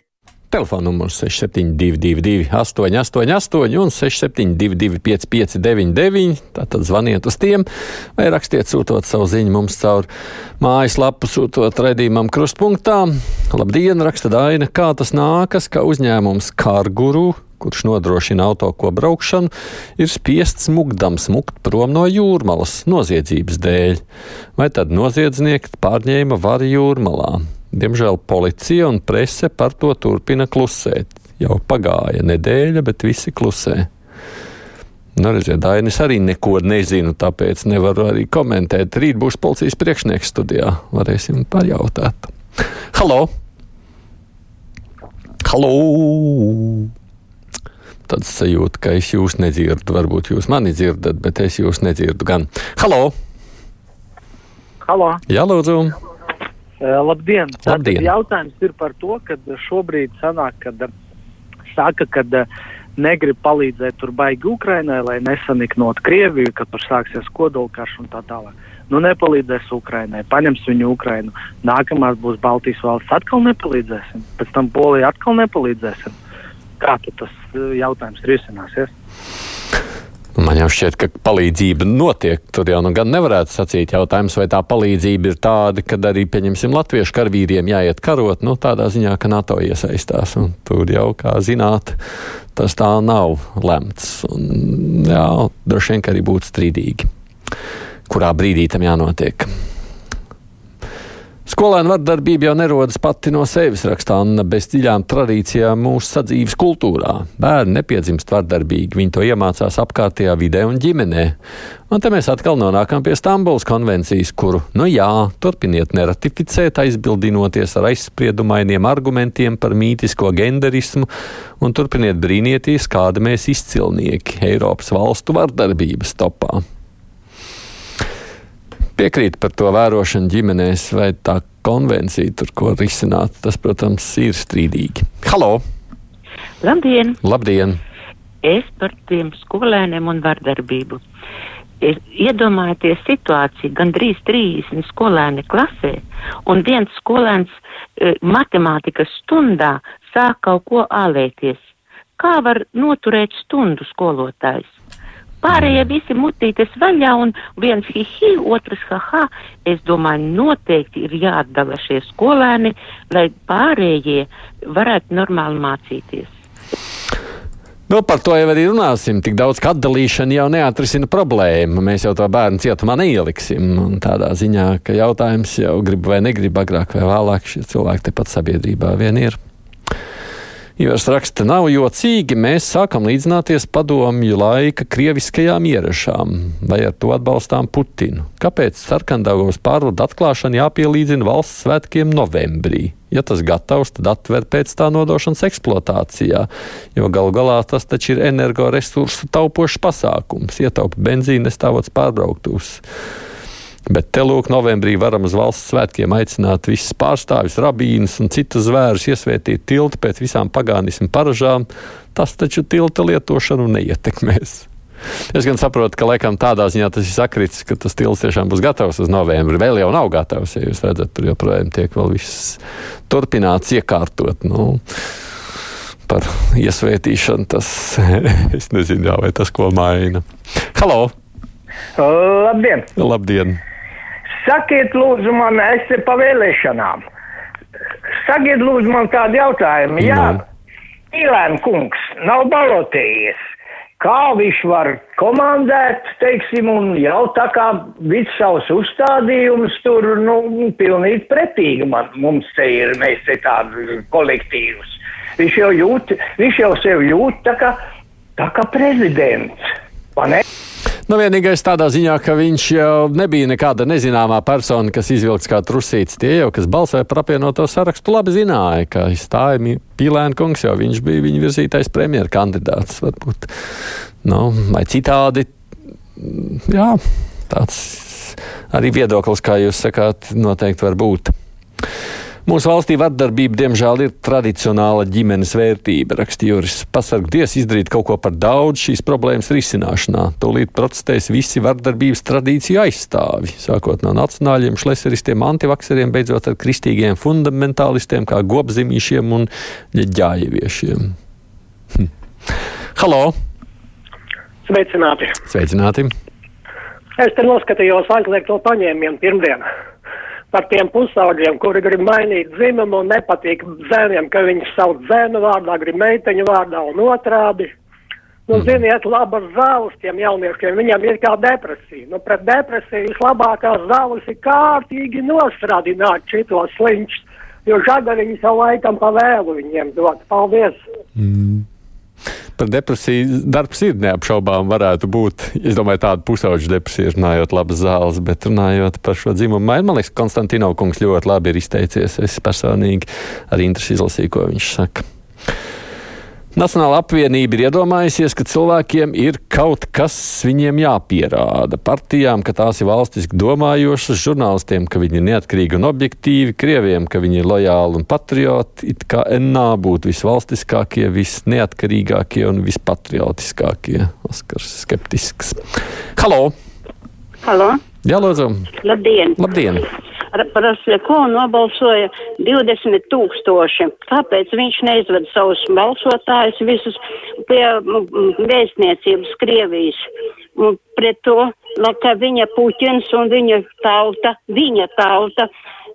Telefona numurs 6722, 888, un 672, 559, tātad zvaniet uz tiem, vai rakstiet, sūtot savu ziņu mums caur mājaslapu, sūtot redzījumam krustpunktā. Labdien, raksta Daina, kā tas nākas, ka uzņēmums Kārguru kurš nodrošina auto ko braukšanu, ir spiests smugdam smukt prom no jūrmalas noziedzības dēļ, vai tad noziedznieki pārņēma varu jūrmalā. Diemžēl policija un prese par to turpina klusēt. Jau pagāja nedēļa, bet visi klusē. Nu, redziet, Dainis arī neko nezinu, tāpēc nevaru arī komentēt. Rīt būs policijas priekšnieks studijā. Varēsim pajautāt. Halo! Halo! Tāds sajūta, ka es jūs nedzirdu. Varbūt jūs mani dzirdat, bet es jūs nedzirdu gan. Halo! Halo! Jā, lūdzu! Uh, labdien! Labdien. Tātad jautājums ir par to, ka šobrīd sanāk, kad uh, saka, ka uh, negrib palīdzēt tur baigi Ukrainai, lai nesaniknot Krieviju, ka tur sāksies kodolkarš un tā tālāk. Nu, nepalīdzēs Ukrainai, paņems viņu Ukrainu. Nākamās būs Baltijas valsts, atkal nepalīdzēsim. Pēc tam Polija atkal nepalīdzēsim. Kā tas jautājums risināsies? Man jau šķiet, ka palīdzība notiek. Tur jau nu gan nevarētu sacīt jautājums, vai tā palīdzība ir tāda, ka arī, pieņemsim, latviešu karavīriem jāiet karot, nu, tādā ziņā, ka NATO iesaistās. Un tur jau, kā zināt, tas tā nav lemts. Un, jā, droši vien, ka arī būtu strīdīgi, kurā brīdī tam jānotiek. Skolēna vardarbība jau nerodas pati no sevis, rakstā Anna, bez dziļām tradīcijām mūsu sadzīves kultūrā. Bērni nepiedzimst vardarbīgi, viņi to iemācās apkārtējā vidē un ģimenē. Un te mēs atkal nonākam pie Stambulas konvencijas, kuru, nu jā, turpiniet neratificēt, aizbildinoties ar aizspriedumainiem argumentiem par mītisko genderismu, un turpiniet brīnieties, kāda mēs izcilnieki Eiropas valstu vardarbības topā piekrīt par to vērošanu ģimenēs, vai tā konvencija tur ko risināt. Tas, protams, ir strīdīgi. Halo! Labdien! Labdien! Es par tiem skolēniem un vardarbību. Ir iedomājieties situāciju, gandrīz 30 skolēni klasē, un viens skolēns e, matemātikas stundā sāk kaut ko ālēties. Kā var noturēt stundu skolotājs? Pārējie visi mutītes vaļā un viens hihi, otrs haha. Es domāju, noteikti ir jāatdala šie skolēni, lai pārējie varētu normāli mācīties. Nu, par to jau arī runāsim. Tik daudz, ka atdalīšana jau neatrisina problēmu. Mēs jau to bērnu cietumā neieliksim. Un tādā ziņā, ka jautājums jau grib vai negrib agrāk vai vēlāk, šie cilvēki tepat sabiedrībā vien ir. Ivars raksta, nav jocīgi, mēs sākam līdzināties padomju laika krieviskajām ierašām, vai ar to atbalstām Putinu. Kāpēc sarkandāgos pārvadu atklāšana jāpielīdzina valsts svētkiem novembrī? Ja tas gatavs, tad atver pēc tā nodošanas eksploatācijā, jo galu galā tas taču ir energoresursu taupošs pasākums, ietaupa benzīnu nestāvots pārbrauktos. Bet te lūk, novembrī varam uz valsts svētkiem aicināt visus pārstāvjus, rabīnus un citus zvērus iesvētīt tiltu pēc visām pagānismu paražām. Tas taču tilta lietošanu neietekmēs. Es gan saprotu, ka laikam tādā ziņā tas ir sakrits, ka tas tilts tiešām būs gatavs uz novembri. Vēl jau nav gatavs, ja jūs redzat, tur joprojām tiek vēl viss turpināts iekārtot. Nu, par iesvētīšanu tas, es nezinu, jā, vai tas ko maina. Halo! Labdien! Labdien! Sakiet, lūdzu, man, es te pa vēlēšanām. Sakiet, lūdzu, man tādu jautājumu. Jā. Ilēna kungs nav balotējies. Kā viņš var komandēt, teiksim, un jau tā kā viss savus uzstādījumus tur, nu, pilnīgi pretīgi man, mums te ir, mēs te tādu kolektīvus. Viņš jau jūt, viņš jau sev jūt tā kā, tā kā prezidents. vai ne? Nu, vienīgais tādā ziņā, ka viņš jau nebija nekāda nezināmā persona, kas izvilks kā trusīts. Tie jau, kas balsoja par apvienoto sarakstu, labi zināja, ka stāja Pīlēna kungs, jo viņš bija viņa virzītais premjera kandidāts. Varbūt, nu, vai citādi. Jā, tāds arī viedoklis, kā jūs sakāt, noteikti var būt. Mūsu valstī vardarbība, diemžēl, ir tradicionāla ģimenes vērtība, raksta Juris. Pasargdies izdarīt kaut ko par daudz šīs problēmas risināšanā. Tūlīt protestēs visi vardarbības tradīciju aizstāvi, sākot no nacionāļiem, šleseristiem, antivakseriem, beidzot ar kristīgiem fundamentālistiem kā gobzimīšiem un ģēļieviešiem. Hm. Halo! Sveicināti! Sveicināti! Es te noskatījos aizliegto paņēmienu pirmdien par tiem pusaudžiem, kuri grib mainīt dzimumu un nepatīk zēniem, ka viņus sauc zēnu vārdā, grib meiteņu vārdā un otrādi. Nu, mm. ziniet, labas zāles tiem jauniešiem, viņiem ir kā depresija. Nu, pret depresiju vislabākās zāles ir kārtīgi nostrādināt šitos sliņķus, jo žagariņi savu laikam pa vēlu viņiem dot. Paldies! Mm par depresiju darbs ir neapšaubām varētu būt. Es domāju, tāda pusauģa depresija, runājot labas zāles, bet runājot par šo dzimumu maiņu, man liekas, Konstantinov kungs ļoti labi ir izteicies. Es personīgi ar interesi izlasīju, ko viņš saka. Nacionāla apvienība ir iedomājusies, ka cilvēkiem ir kaut kas viņiem jāpierāda. Partijām, ka tās ir valstiski domājošas, žurnālistiem, ka viņi ir neatkarīgi un objektīvi, krieviem, ka viņi ir lojāli un patrioti, it kā NA būtu visvalstiskākie, visneatkarīgākie un vispatriotiskākie. Oskars skeptisks. Halo! Halo! Jā, lūdzu! Labdien! Labdien par ko nobalsoja 20 tūkstoši. Kāpēc viņš neizved savus balsotājus visus pie vēstniecības Krievijas? Pret to, ka viņa Puķins un viņa tauta, viņa tauta